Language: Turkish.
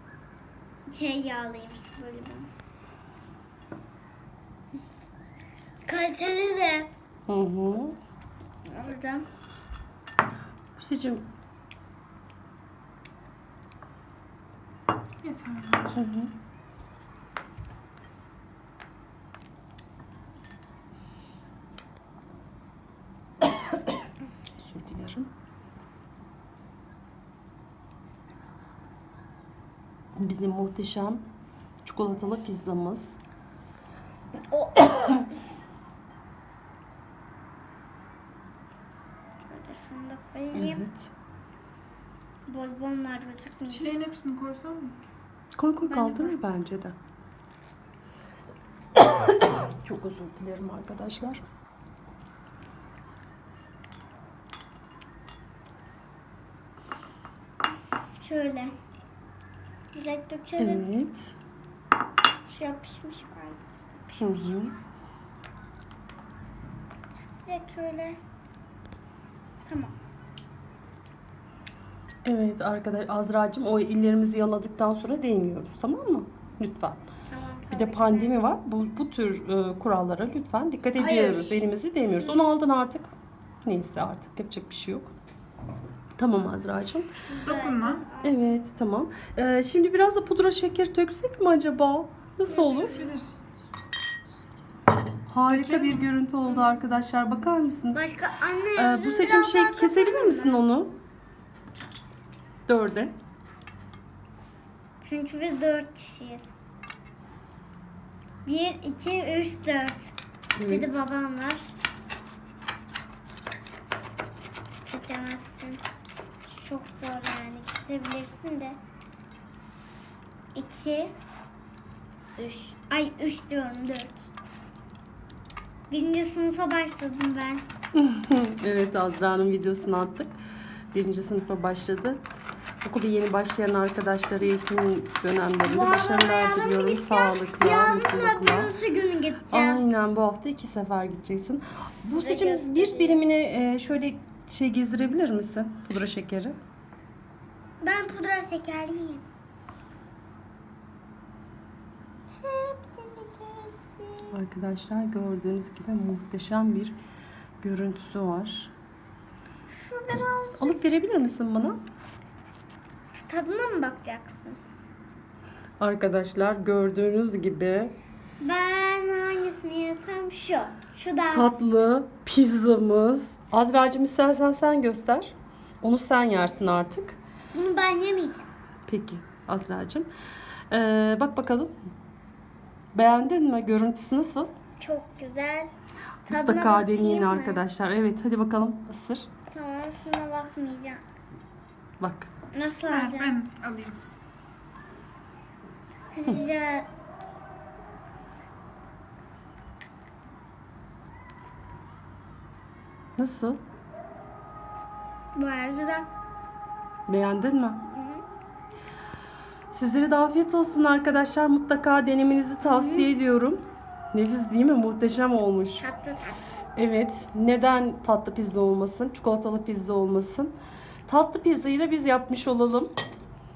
şey yağlıymış böyle ben. Kaliteli de. Hı hı. Orada. Hüseyin'cim. Yeter. Hı hı. Özür dilerim. Bizim muhteşem çikolatalı pizzamız. O. Şöyle şunu da koyayım. Evet. Bonbonlar gözükmüyor. Çileğin hepsini koysam mı? Koy koy kaldırır bence de. Çok özür dilerim arkadaşlar. Şöyle. Direkt dökelim. Evet. Şu yapışmış galiba. Hı hı. Direkt şöyle. Tamam. Evet arkadaş Azra'cığım o ellerimizi yaladıktan sonra değmiyoruz tamam mı? Lütfen. Tamam. Bir de pandemi var. Bu, bu tür e, kurallara lütfen dikkat Hayır. ediyoruz. Elimizi değmiyoruz. Onu aldın artık. Neyse artık yapacak bir şey yok. Tamam Azra'cığım. Dokunma. Evet tamam. Ee, şimdi biraz da pudra şeker döksek mi acaba? Nasıl olur? Siz. Harika bir görüntü oldu arkadaşlar. Bakar mısınız? Başka anne. Ee, bu seçim şey kesebilir misin onu? Dörde. Çünkü biz dört kişiyiz. Bir, iki, üç, dört. Bir de Evet. babam var. Kesemezsin. Çok zor yani. Kesebilirsin de. İki, üç. Ay üç diyorum dört. Birinci sınıfa başladım ben. evet Azra'nın videosunu attık. Birinci sınıfa başladı. Okula yeni başlayan arkadaşlara eğitim dönemlerinde başarılar diliyorum. Sağlıkla, mutlulukla. Aynen bu hafta iki sefer gideceksin. Bu seçim bir dilimine e, şöyle şey gezdirebilir misin? Pudra şekeri. Ben pudra şekerliyim. Arkadaşlar gördüğünüz gibi muhteşem bir görüntüsü var. Şu biraz Alıp verebilir misin bana? Tadına mı bakacaksın? Arkadaşlar gördüğünüz gibi Ben hangisini yesem şu. Şu da. tatlı pizzamız. Azra'cığım istersen sen göster. Onu sen yersin artık. Bunu ben yemeyeceğim. Peki Azra'cığım. Ee, bak bakalım. Beğendin mi? Görüntüsü nasıl? Çok güzel. Tadına Mutlaka deneyin arkadaşlar. Evet hadi bakalım ısır. Tamam şuna bakmayacağım. Bak. Nasıl Ver alacağım? ben alayım. Güzel. Nasıl? Baya güzel. Beğendin mi? Sizlere de afiyet olsun arkadaşlar. Mutlaka denemenizi tavsiye ediyorum. Nefis değil mi? Muhteşem olmuş. Tatlı tatlı. Evet. Neden tatlı pizza olmasın? Çikolatalı pizza olmasın? Tatlı pizzayı da biz yapmış olalım.